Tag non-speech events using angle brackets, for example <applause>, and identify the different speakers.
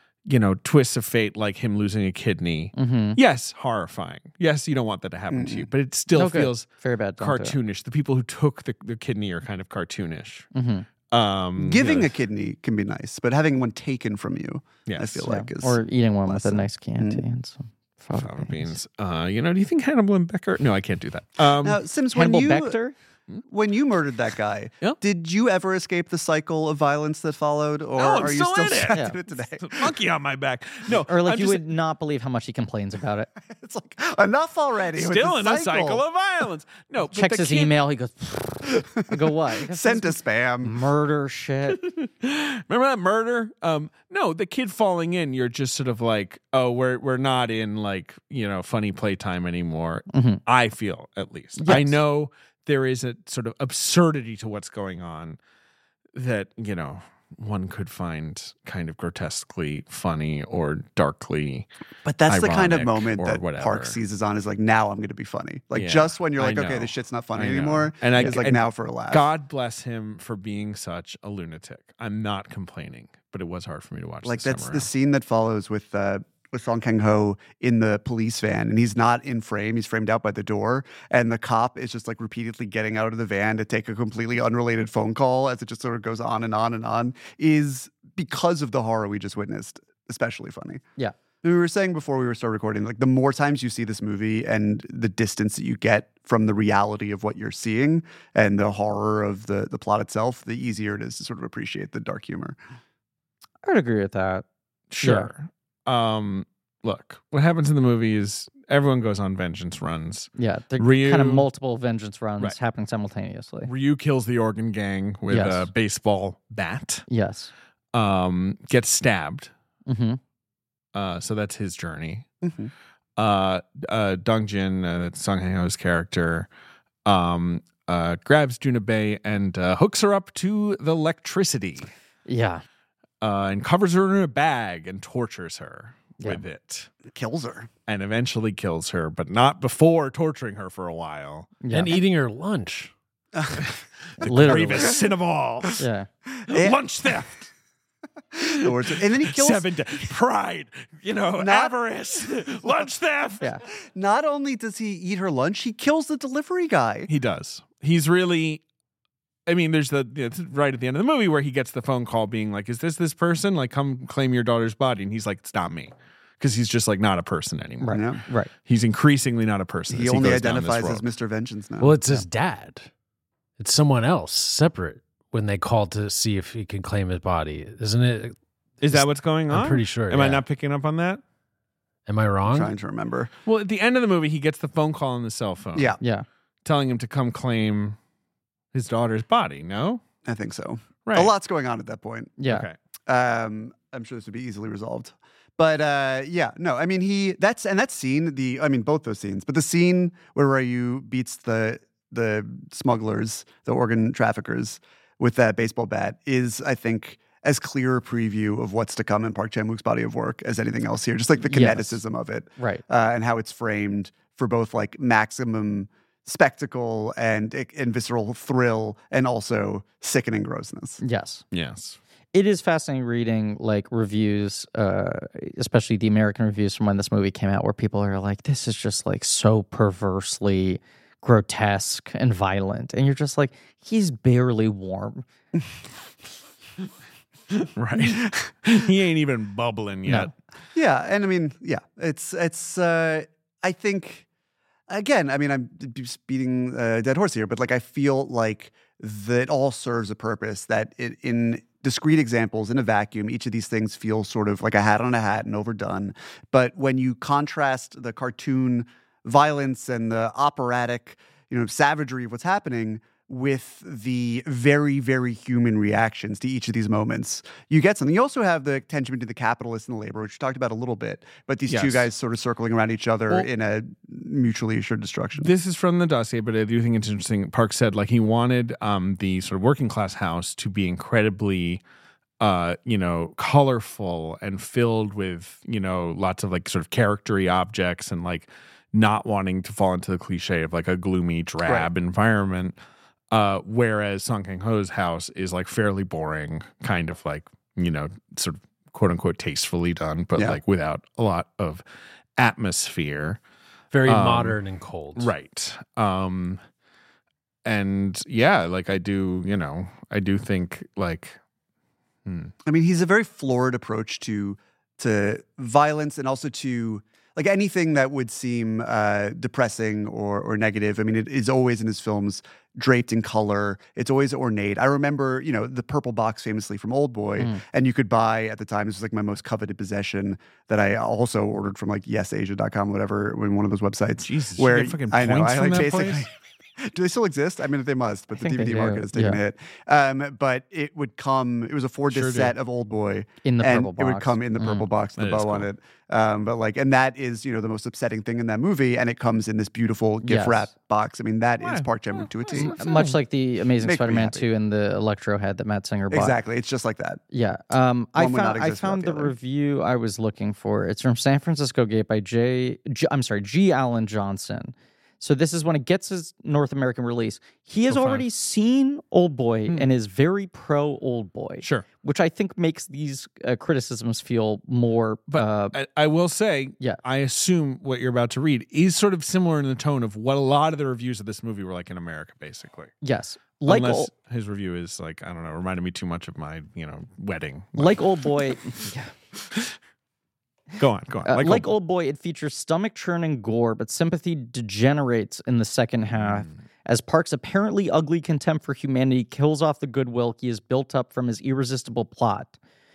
Speaker 1: you know, twists of fate, like him losing a kidney.
Speaker 2: Mhm.
Speaker 1: Yes, horrifying. Yes, you don't want that to happen to you, but it still
Speaker 2: No good.
Speaker 1: feels
Speaker 2: very bad. don't do it.
Speaker 1: cartoonish. The people who took the, the kidney are kind of cartoonish.
Speaker 2: Mhm.
Speaker 1: Um, <laughs>
Speaker 3: Giving
Speaker 1: you know,
Speaker 3: a kidney can be nice, but having one taken from you,
Speaker 1: yes,
Speaker 3: I feel
Speaker 2: Yeah.
Speaker 3: like is
Speaker 2: or eating one with a
Speaker 3: lesson.
Speaker 2: nice candy and some fava,
Speaker 1: Mm-hmm. fava
Speaker 2: beans.
Speaker 1: beans. Uh, you know, do you think Hannibal and Becker? No, I can't do that. Um,
Speaker 3: now, Sims, when
Speaker 2: Hannibal
Speaker 3: you
Speaker 2: Bector.
Speaker 3: when you murdered that guy,
Speaker 1: Yeah.
Speaker 3: did you ever escape the cycle of violence that followed, or
Speaker 1: No, oh, I'm
Speaker 3: are you
Speaker 1: still
Speaker 3: still <laughs>
Speaker 1: in it.
Speaker 3: trapped
Speaker 2: Yeah.
Speaker 1: <laughs>
Speaker 3: in it today?
Speaker 1: it's a monkey on my back. No,
Speaker 2: Or like
Speaker 1: I'm
Speaker 2: you
Speaker 1: just
Speaker 2: would not believe how much he complains about <laughs> it.
Speaker 3: <laughs> It's like enough already. with
Speaker 1: still
Speaker 3: the
Speaker 1: in a cycle of violence. No, but
Speaker 2: Checks
Speaker 1: the
Speaker 2: his
Speaker 1: kid-
Speaker 2: email. He <laughs> goes, I go what? He goes,
Speaker 3: Sent to spam.
Speaker 2: murder shit. <laughs>
Speaker 1: Remember that murder? Um, no, the kid falling in. You're just sort of like, oh, we're we're not in like you know funny playtime anymore.
Speaker 3: Mm-hmm.
Speaker 2: Mhm.
Speaker 1: I feel at least. I know there is a sort of absurdity to what's going on that you know one could find kind of grotesquely funny or darkly.
Speaker 3: But that's the kind of
Speaker 1: ironic
Speaker 3: moment
Speaker 1: or
Speaker 3: that
Speaker 1: whatever.
Speaker 3: Park seizes on is like, now I'm going to be funny. Like
Speaker 1: Yeah,
Speaker 3: just when you're
Speaker 1: I
Speaker 3: like, okay,
Speaker 1: know.
Speaker 3: this shit's not
Speaker 1: I
Speaker 3: funny
Speaker 1: know.
Speaker 3: anymore,
Speaker 1: And
Speaker 3: and
Speaker 1: I-
Speaker 3: I, it's like
Speaker 1: and
Speaker 3: now for a laugh.
Speaker 1: God bless him for being such a lunatic. I'm not complaining, but it was hard for me to watch.
Speaker 3: like
Speaker 1: this
Speaker 3: that's
Speaker 1: time
Speaker 3: the
Speaker 1: around.
Speaker 3: scene that follows with uh, with Song Kang Ho in the police van, and he's not in frame; he's framed out by the door, and the cop is just like repeatedly getting out of the van to take a completely unrelated phone call as it just sort of goes on and on and on. Is because of the horror we just witnessed, especially funny.
Speaker 2: Yeah.
Speaker 3: We were saying before we were start recording, like the more times you see this movie and the distance that you get from the reality of what you're seeing and the horror of the the plot itself, the easier it is to sort of appreciate the dark humor.
Speaker 2: I would agree with that.
Speaker 1: Sure. Um, look, what happens in the movie is everyone goes on vengeance runs.
Speaker 2: Yeah, they're
Speaker 1: Ryu-
Speaker 2: kind of multiple vengeance runs
Speaker 1: Right.
Speaker 2: happening simultaneously.
Speaker 1: Ryu kills the Oregon gang with
Speaker 2: Yes.
Speaker 1: a baseball bat.
Speaker 2: Yes.
Speaker 1: Um, gets stabbed.
Speaker 2: hmm
Speaker 1: Uh, so that's his journey.
Speaker 3: Mhm.
Speaker 1: Uh, uh, Dong Jin, uh, that's Song Hang Ho's character, um, uh, grabs Junebei and uh, hooks her up to the electricity
Speaker 2: Yeah.
Speaker 1: uh, and covers her in a bag and tortures her
Speaker 2: Yeah.
Speaker 1: with it.
Speaker 3: Kills her.
Speaker 1: and eventually kills her, but not before torturing her for a while.
Speaker 2: Yeah.
Speaker 4: and eating her lunch.
Speaker 2: Literally.
Speaker 1: Grievous sin of <laughs> all.
Speaker 2: Yeah.
Speaker 3: Yeah.
Speaker 1: Lunch theft.
Speaker 3: <laughs> The words- and
Speaker 1: <laughs>
Speaker 3: then he kills.
Speaker 1: Seven de- pride. You know,
Speaker 3: Not-
Speaker 1: avarice. <laughs> lunch theft.
Speaker 2: Yeah.
Speaker 3: Not only does he eat her lunch, he kills the delivery guy.
Speaker 1: He does. He's really. I mean, there's the it's right at the end of the movie where he gets the phone call being like, "Is this this person? Like, come claim your daughter's body." And he's like, "It's not me," because he's just like not a person anymore.
Speaker 2: Right.
Speaker 3: Yeah.
Speaker 2: Right.
Speaker 1: He's increasingly not a person.
Speaker 3: He
Speaker 1: as
Speaker 3: only
Speaker 1: goes down this
Speaker 3: identifies
Speaker 1: road.
Speaker 3: as Mr. Vengeance now.
Speaker 4: Well, it's his dad. It's someone else, separate. When they called to see if he can claim his body, isn't it?
Speaker 1: Is that what's going on?
Speaker 4: I'm pretty sure.
Speaker 1: Am I
Speaker 4: yeah.
Speaker 1: not picking up on that?
Speaker 4: Am I
Speaker 3: I'm
Speaker 4: wrong?
Speaker 3: trying to remember.
Speaker 1: Well, at the end of the movie, he gets the phone call on the cell phone.
Speaker 3: Yeah,
Speaker 2: Yeah.
Speaker 1: Telling him to come claim his daughter's body. No?
Speaker 3: I think so.
Speaker 1: Right.
Speaker 3: A lot's going on at that point.
Speaker 2: Yeah.
Speaker 1: Okay.
Speaker 3: Um, I'm sure this would be easily resolved. But uh, yeah, no, I mean he that's and that scene, the I mean both those scenes, but the scene where Ryu beats the the smugglers, the organ traffickers with that baseball bat is, I think, as clear a preview of what's to come in Park Chan Wook's body of work as anything else here. Just like the
Speaker 2: Yes.
Speaker 3: kineticism of it
Speaker 2: Right.
Speaker 3: uh, and how it's framed for both like maximum spectacle and eh, and visceral thrill, and also sickening grossness.
Speaker 2: Yes.
Speaker 1: Yes.
Speaker 2: It is fascinating reading like reviews, uh, especially the American reviews from when this movie came out, where people are like, "This is just like so perversely grotesque and violent," and you're just like, "He's barely warm."
Speaker 1: Right. <laughs> he ain't even bubbling yet.
Speaker 3: Yeah, and I mean, yeah, it's it's. Uh, I think again, I mean, I'm just beating a dead horse here, but like I feel like that all serves a purpose. That it, in discrete examples in a vacuum, each of these things feels sort of like a hat on a hat and overdone. But when you contrast the cartoon violence and the operatic, you know, savagery of what's happening with the very, very human reactions to each of these moments, you get something. You also have the tension between the capitalist and the labor, which we talked about a little bit, but these two
Speaker 1: Yes.
Speaker 3: guys sort of circling around each other
Speaker 1: Well-
Speaker 3: in a mutually assured destruction.
Speaker 1: This is from the dossier, but I do think it's interesting. Park said like he wanted um, the sort of working class house to be incredibly, uh, you know, colorful and filled with you know lots of like sort of charactery objects and like not wanting to fall into the cliche of like a gloomy, drab environment. Uh, whereas Song Kang Ho's house is like fairly boring, kind of like you know, sort of quote unquote tastefully done, but
Speaker 3: Yeah.
Speaker 1: like without a lot of atmosphere.
Speaker 4: Very
Speaker 1: Um,
Speaker 4: modern and cold.
Speaker 1: Right. Um and yeah, like I do, you know, I do think like hmm,
Speaker 3: I mean, he's a very florid approach to to violence and also to like anything that would seem uh, depressing or or negative. I mean, it is always in his films draped in color. It's always ornate. I remember, you know, the purple box famously from Old Boy,
Speaker 1: Hmm.
Speaker 2: Mm.
Speaker 3: and you could buy at the time. This was like my most coveted possession that I also ordered from like YesAsia.com, whatever, when one of those websites.
Speaker 1: Jesus, you
Speaker 3: where
Speaker 1: get fucking
Speaker 3: I know
Speaker 1: points
Speaker 3: I
Speaker 1: from
Speaker 3: like
Speaker 1: that
Speaker 3: basically.
Speaker 1: place?
Speaker 3: <laughs> Do they still exist? I mean, they must, but
Speaker 2: I
Speaker 3: the
Speaker 2: think they
Speaker 3: DVD market
Speaker 2: do,
Speaker 3: has taken
Speaker 2: yeah.
Speaker 3: a hit. Um, but it would come. It was a four-disc
Speaker 1: Sure do.
Speaker 3: set of Old Boy,
Speaker 2: In the
Speaker 3: and
Speaker 2: purple
Speaker 3: it
Speaker 2: box,
Speaker 3: would come in the
Speaker 2: Mm.
Speaker 3: purple box, the
Speaker 1: That
Speaker 3: bow
Speaker 1: is
Speaker 3: on
Speaker 1: cool.
Speaker 3: it. Um, but like, and that is you know the most upsetting thing in that movie, and it comes in this beautiful gift
Speaker 2: Yes.
Speaker 3: wrap box. I mean, that is
Speaker 1: Yeah.
Speaker 3: Park Chan Wook to a T.
Speaker 1: That's
Speaker 2: Much
Speaker 1: it.
Speaker 2: like the Amazing
Speaker 3: Make me
Speaker 2: Spider-Man
Speaker 3: happy.
Speaker 2: two and the Electro head that Matt Singer bought.
Speaker 3: Exactly, it's just like that.
Speaker 2: Yeah. Um, I
Speaker 3: One would not
Speaker 2: found, I
Speaker 3: exist without
Speaker 2: found
Speaker 3: the
Speaker 2: the,
Speaker 3: other.
Speaker 2: review I was looking for. It's from San Francisco Gate by J. J I'm sorry, G. Allen Johnson. So this is when it gets his North American release. He has
Speaker 1: Oh, fine.
Speaker 2: already seen Old Boy
Speaker 1: Hmm.
Speaker 2: and is very pro Old Boy,
Speaker 1: <laughs> Sure.
Speaker 2: which I think makes these uh, criticisms feel more.
Speaker 1: But
Speaker 2: uh,
Speaker 1: I, I will say,
Speaker 2: Yeah.
Speaker 1: I assume what you're about to read is sort of similar in the tone of what a lot of the reviews of this movie were like in America, basically.
Speaker 2: yes, like
Speaker 1: Unless
Speaker 2: Old-
Speaker 1: his review is like, I don't know, reminded me too much of my, you know, wedding.
Speaker 2: like Old Boy. <laughs> Yeah.
Speaker 1: Go on, go on.
Speaker 2: Uh, like, old, boy. it features stomach churning gore, but sympathy degenerates in the second half as Park's apparently ugly contempt for humanity kills off the goodwill he has built up from his irresistible plot,